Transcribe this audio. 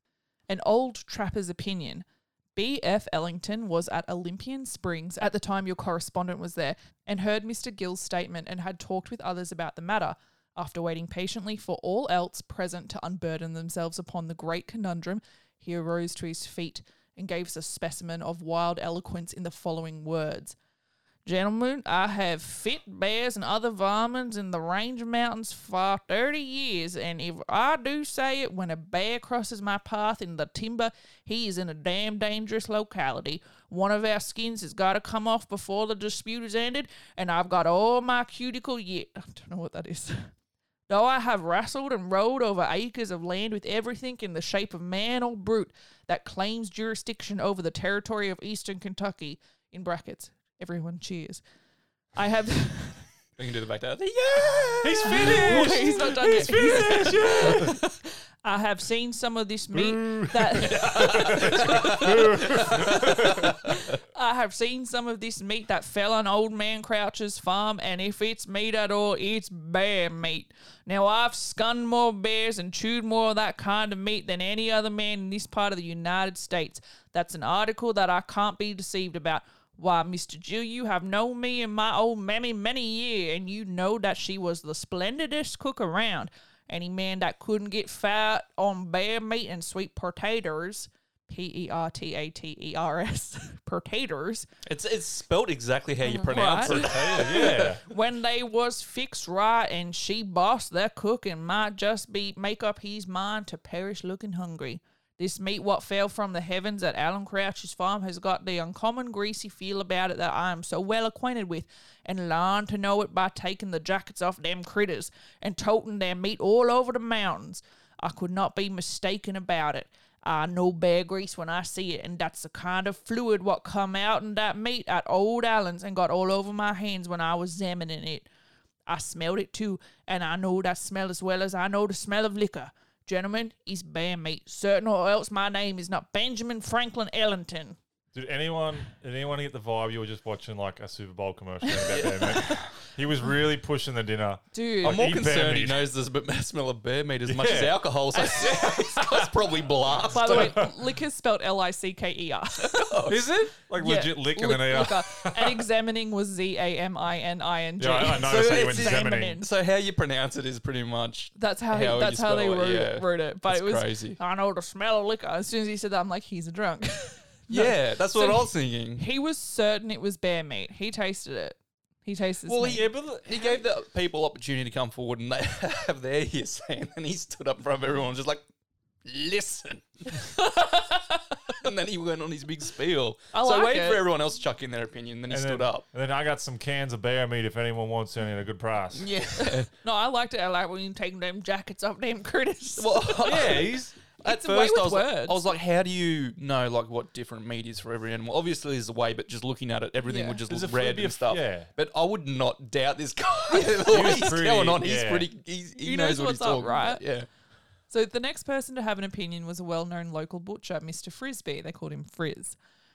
An old trapper's opinion. B.F. Ellington was at Olympian Springs at the time your correspondent was there and heard Mr. Gill's statement and had talked with others about the matter. After waiting patiently for all else present to unburden themselves upon the great conundrum, he arose to his feet and gave us a specimen of wild eloquence in the following words. Gentlemen, I have fit bears and other varmints in the Range Mountains for 30 years, and if I do say it, when a bear crosses my path in the timber, he is in a damn dangerous locality. One of our skins has got to come off before the dispute is ended, and I've got all my cuticle yet. I don't know what that is. Though I have wrestled and rode over acres of land with everything in the shape of man or brute that claims jurisdiction over the territory of eastern Kentucky, in brackets, everyone cheers. I have. We can do the back there. He's finished. He's not done He's yet. finished. Yeah. I have seen some of this meat that I have seen some of this meat that fell on old man Crouch's farm, and if it's meat at all, it's bear meat. Now I've skunned more bears and chewed more of that kind of meat than any other man in this part of the United States. That's an article that I can't be deceived about. Why, Mr. Jill, you have known me and my old mammy many year, and you know that she was the splendidest cook around. Any man that couldn't get fat on bear meat and sweet potatoes, P E R T A T E R S, potatoes, It's it's spelled exactly how Mm-hmm. you pronounce Right. it. yeah. when they was fixed right and she bossed their cook and might just be make up his mind to perish looking hungry. This meat what fell from the heavens at Alan Crouch's farm has got the uncommon greasy feel about it that I am so well acquainted with, and learned to know it by taking the jackets off them critters and toting their meat all over the mountains. I could not be mistaken about it. I know bear grease when I see it, and that's the kind of fluid what come out in that meat at old Allen's and got all over my hands when I was examining it. I smelled it too, and I know that smell as well as I know the smell of liquor. Gentlemen, it's bear meat, certain or else my name is not Benjamin Franklin Ellington. Did anyone did anyone get the vibe you were just watching like a Super Bowl commercial? about bear meat? he was really pushing the dinner. Dude. I'm more Eat bear concerned he meat. knows there's a bit smell of bear meat as much as Yeah. alcohol. So this guy's probably blast. By the way, liquor's spelled L I C K E R. is it? Like legit lick and then they are. And examining was Z A M I N I N G. Yeah, I, I noticed So how you went it's examining. So how you pronounce it is pretty much. That's how, How he, you that's how they spell it, wrote, yeah. wrote it. But That's it was crazy. I know the smell of liquor. As soon as he said that, I'm like, he's a drunk. Yeah, that's what So I was thinking. he was certain it was bear meat. He tasted it. He tasted. Well, meat. yeah, but he gave the people opportunity to come forward and they have their yes, and then he stood up in front of everyone and was just like, listen. and then he went on his big spiel. I so like wait it. for everyone else to chuck in their opinion, then he And stood then, up. and then I got some cans of bear meat if anyone wants any at a good price. Yeah. No, I liked it. I like when you take them jackets off them critters. well, yeah, he's. At It's a way first, I was, with like, words. I was like, "How do you know like what different meat is for every animal?" Obviously, there's a way, but just looking at it, everything Yeah. would just There's look a- it'd red be and a- stuff. yeah. But I would not doubt this guy. What he's pretty- going on. He's yeah. pretty. He's, he, He knows knows, what what's he's up, talking right? about. Yeah. so the next person to have an opinion was a well-known local butcher, Mr. Frisbee. They called him Frizz.